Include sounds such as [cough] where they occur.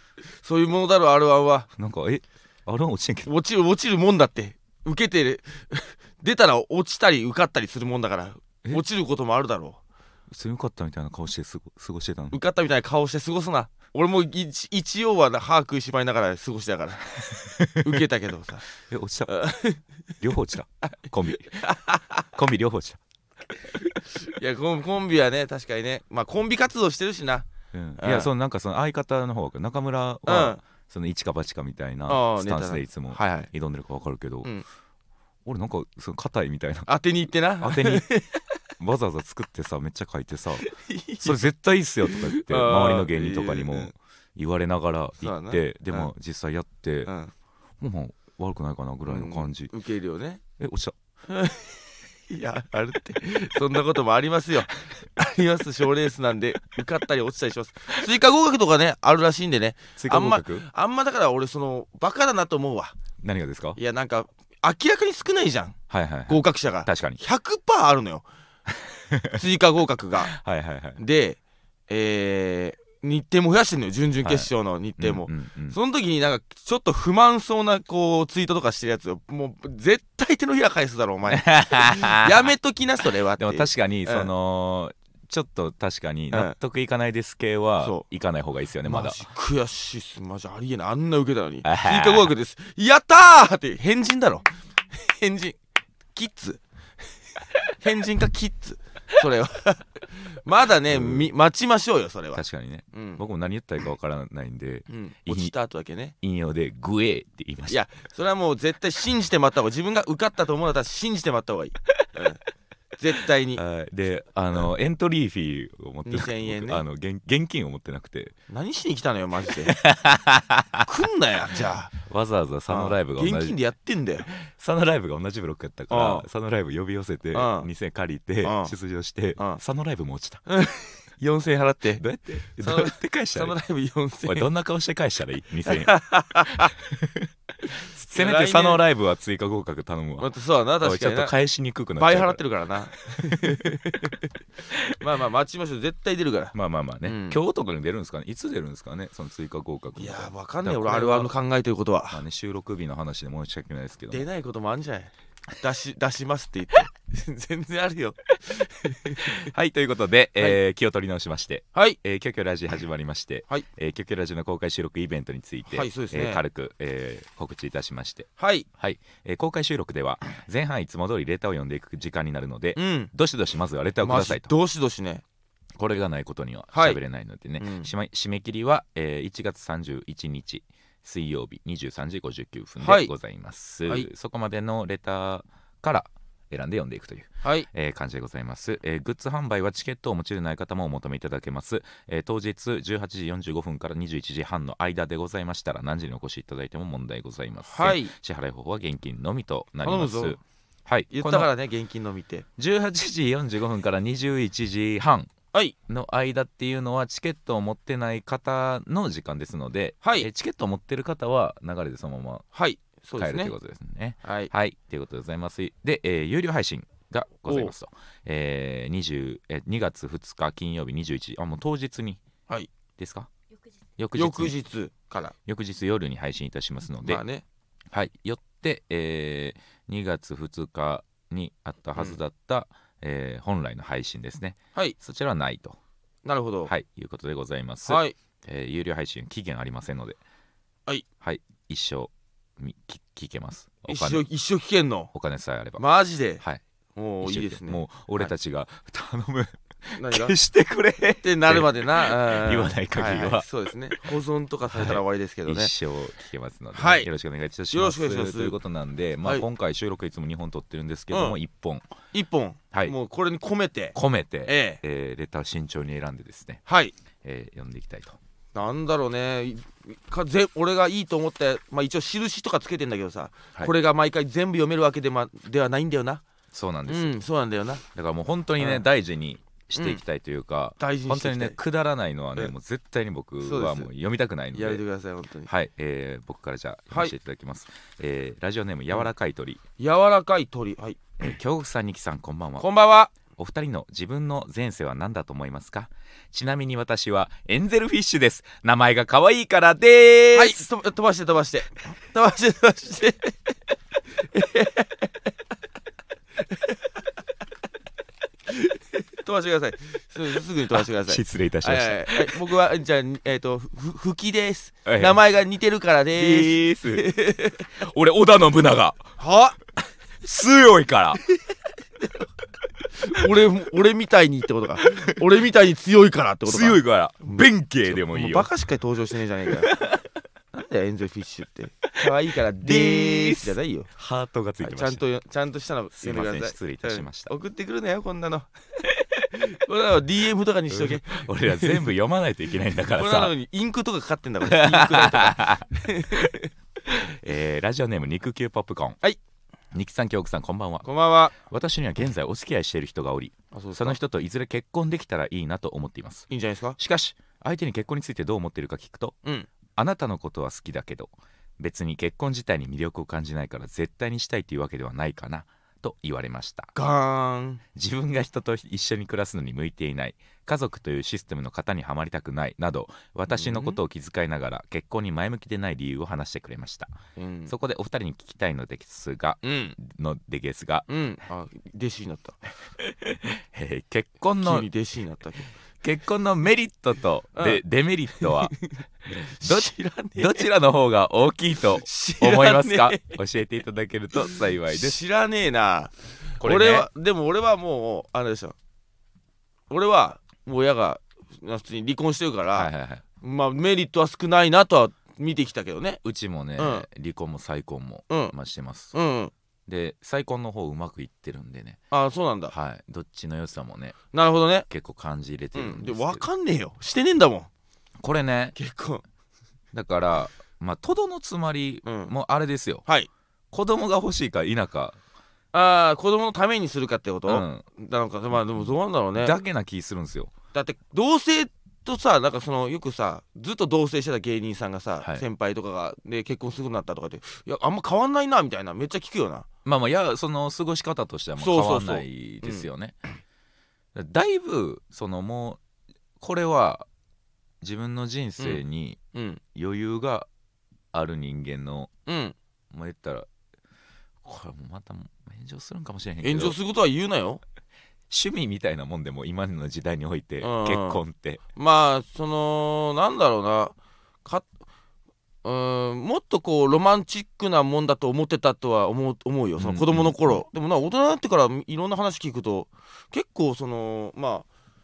うそういうものだろ r 1はなんかえ r 1落ちてんけど落ちる落ちるもんだって受けてる出たら落ちたり受かったりするもんだからえ落ちることもあるだろそれよかったみたいな顔してすご過ごしてたのう受かったみたいな顔して過ごすな俺も一一応はな歯食いしばいながら過ごしてたから [laughs] 受けたけどさえ落ち [laughs] た両方落ちたコンビコンビ両方落ちいやコンコンビはね確かにねまあコンビ活動してるしなた、うん、あいやそのなんかその相方の方が中村は、その一か八かみたいあなあスタンスでいつもはいはい挑んでるか分かるけど、うん俺なんかその硬いみたいな当てに行ってな当て [laughs] にわざわざ作ってさめっちゃ書いてさ「それ絶対いいっすよ」とか言ってあー周りの芸人とかにうもん言われながら行っそうやてなでも実際やってう、んもうまあ悪くないかなぐらいの感じ、受けるよねえ落ちたいやあるってそんなこともありますよあります賞レースなんで受かったり落ちたりします追加合格とかねあるらしいんでね追加合格、あんまだから俺そのバカだなと思うわ何がですかいやなんか明らかに少ないじゃんはいはい、はい、合格者が確かに100%あるのよ追加合格がはいはいはいでえー日程も増やしてんのよ準々決勝の日程も、うんうん [laughs] うんその時になんかちょっと不満そうなこうツイートとかしてるやつをもう絶対手のひら返すだろ [laughs] お前やめときなそれはってでも確かにんその、ちょっと確かにん納得いかないです系そはういかない方がいいですよねまマだジ悔しいっすマジありえないあんな受けたのに追あはは加合格ですやったーって変人だろ変人キッズ変人かキッズそれはまだね、うんみ待ちましょうよそれは、確かにねうん僕も何言ったらいいかわからないんでうん、落ちた後だけね引用で「グエー」って言いまいしたやそれはもう絶対信じて待った方が自分が受かったと思うんだったら信じて待った方がいい、うん絶対にはいであのエントリーフィーを持ってなくて2000円ね僕あの現現金を持ってなくて何しに来たのよマジ [laughs] で来んなやじゃあわざわざ佐野ライブが同現じ金でやってんだよ佐野ライブが同じブロックやったかうんら佐野ライブ呼び寄せてん2000円借りてうん出場してうん佐野ライブも落ちた4000円払ってどうやって佐ど野うやって返したそのらいラいイブ4000おい円どんな顔して返したらいい2000円 [laughs] せめて佐野ライブは追加合格頼むわまたそうだなお確いちかょっにとな返しにくくなっ倍ちゃうか払らってるから [laughs] なまあまあ待ちましょう絶対出るからまあまあまあね、うん今日とかに出るんですかねいつ出るんですかねその追加合格いみやたーなわかんねえだ俺からあこるれはあるの考えてることまはあね収録日の話で申し訳ないですけど出ないこともあるんじゃない出し [laughs] 出しますって [laughs] 言って全然あるよはいということで、えー気を取り直しましてはいえー、キョキョラジ始まりまして、はいえー、キョキョラジの公開収録イベントについて、はいそうですねえー軽く、えー告知いたしまして、はいはいえー公開収録では前半いつも通りレターを読んでいく時間になるので、うんどしどしまずはレターをくまだあさいとどしどしねこれがないことにははい喋れないのでね、うんしま締め切りは、えー1月31日水曜日23時59分はでいございます、はいそこまでのレターから選んで読んでいくというはいえー感じでございます、えーグッズ販売はチケットをお持ちでない方もお求めいただけます、えー当日18時45分から21時半の間でございましたら何時にお越しいただいても問題ございません、はい支払い方法は現金のみとなります頼むぞはい言っこたのからね現金のみて18時45分から21時半はいの間っていうのはチケットを持ってない方の時間ですので、はいえーチケットを持ってる方は流れでそのまはいそまうで帰するといねうことですねはいはい、ということでございます。で、えー有料配信がございますと、えー20えー2月2日金曜日21時、あ、もう当日に、はいですか翌日に翌日から翌日夜に配信いたしますので、まあねはい、よって、えー2月2日にあったはずだった、えー本来の配信ですね。はいそちらはないと、なるほどはい、いうことでございます。はいえー有料配信、期限ありませんので、はい、一生み聞聞けます。お一生金一生危険のお金さえあれば。マジではいもういいですねもう俺たちが頼む、何が消してくれってなるまでなうん言わない限り [laughs] はいいそうですね保存とかされたら終わりですけど一ね、生聞けますのでね、はいよろしくお願いいたしますよろしくお願いしますということなんで、まあはい今回収録いつも2本撮ってるんですけども、う1本一本、はいもうこれに込めて込めて、えええーレターを慎重に選んでですね、はいえー読んでいきたいとなんだろうねいかぜ俺がいいと思って、まあ、一応印とかつけてんだけどさ、はいこれが毎回全部読めるわけで,、ま、ではないんだよなそうなんうです、んそうなんだよなだからもう本当にね、うん大事にしていきたいというか、大事に本して当いきにたいねくだらないのはね、うんもう絶対に僕そうはですもう読みたくないのやめでてください本当にはい、えー僕からじゃあ読ませていただきます、 [laughs] えーラジオネーム柔らかい鳥、柔らかい鳥はいえー京極さんにきさんこんばんはこんばんはお二人の自分の前世は何だと思いますかちなみに私はエンゼルフィッシュです名前が可愛いからではいす、と飛ばして飛ばして飛ばして飛ばして [laughs] 飛ばしてくださいすすぐに飛ばしてください失礼いたしはまいしはいたはいはい僕はじゃあえっ、とふふきです、はい名前が似てるからですでーす [laughs] 俺織田信長は強いから俺俺みたいにってことか俺みたいに強いからってことか強いいから弁慶でもいいバよカしか登場してねえじゃねえかよなんだよエンゼルフィッシュって可愛いからでーすじゃないよハートがついてまちゃしんたとよちゃんとしたのすい読んませでくんださい失礼いたしましたうん送ってくるなよこんなの [laughs] こんなの DM とかにし [laughs] とけこ俺ら全部読まないといけないんだ [laughs] からんなさの、にインクとかかかってんだからインク代 [laughs] とかえーラジオネーム肉球ポップコーンはいニキさん京子さんこんばんはこんばんは私には現在お付き合いしている人がおりあそうその人といずれ結婚できたらいいなと思っていますいいんじゃないですかしかし相手に結婚についてどう思っているか聞くとうんあなたのことは好きだけど別に結婚自体に魅力を感じないから絶対にしたいというわけではないかなと言われましたガーン自分が人と一緒に暮らすのに向いていない家族というシステムの型にはまりたくないなど私のことを気遣いながら結婚に前向きでない理由を話してくれました、うんそこでお二人に聞きたいのですがうんのでですが、うんあ弟子になったえー [laughs] 結婚急のに弟子になったけど結婚のメリットとで、デメリットはど知らねえどちらの方が大きいと知らねえ思いますか教えていただけると幸いです [laughs] 知らねえなこれね俺はでも俺はもうあれでしょ俺はもう親が普通に離婚してるから、はいはいはいまあメリットは少ないなとは見てきたけどねうちもね、うん離婚も再婚も、うんまあ、してます、うんで再婚の方うまくいってるんでねあそうなんだはいどっちの良さもねなるほどね結構感じ入れてうるんん、でですけど、分かんねえよしてねえんだもんこれね結婚だからまあとどのつまりうんもうあれですよ、はい子供が欲しいか否か、ああ子供のためにするかってこと、うんなのかまあでもどうなんだろうねだだけな気するんですよって同性とさなんかそのよくさずっと同棲してた芸人さんがさ、はい先輩とかがで結婚するようになったとかでいやあんま変わんないなみたいなめっちゃ聞くよなまあまあいやその過ごし方としてはもう変そうそわうんそうないですよねだいぶそのもうこれは自分の人生にうん余裕がある人間の、うんまあ、言ったらこれもまた炎上するんかもしれへんけど炎上することは言うなよ趣味みたいなもんでも今の時代においてう結んうん婚ってまあそのなんだろうなかうーんもっとこうロマンチックなもんだと思ってたとは思う思うよその子供の頃、でもな大人になってからいろんな話聞くと結構そのまあ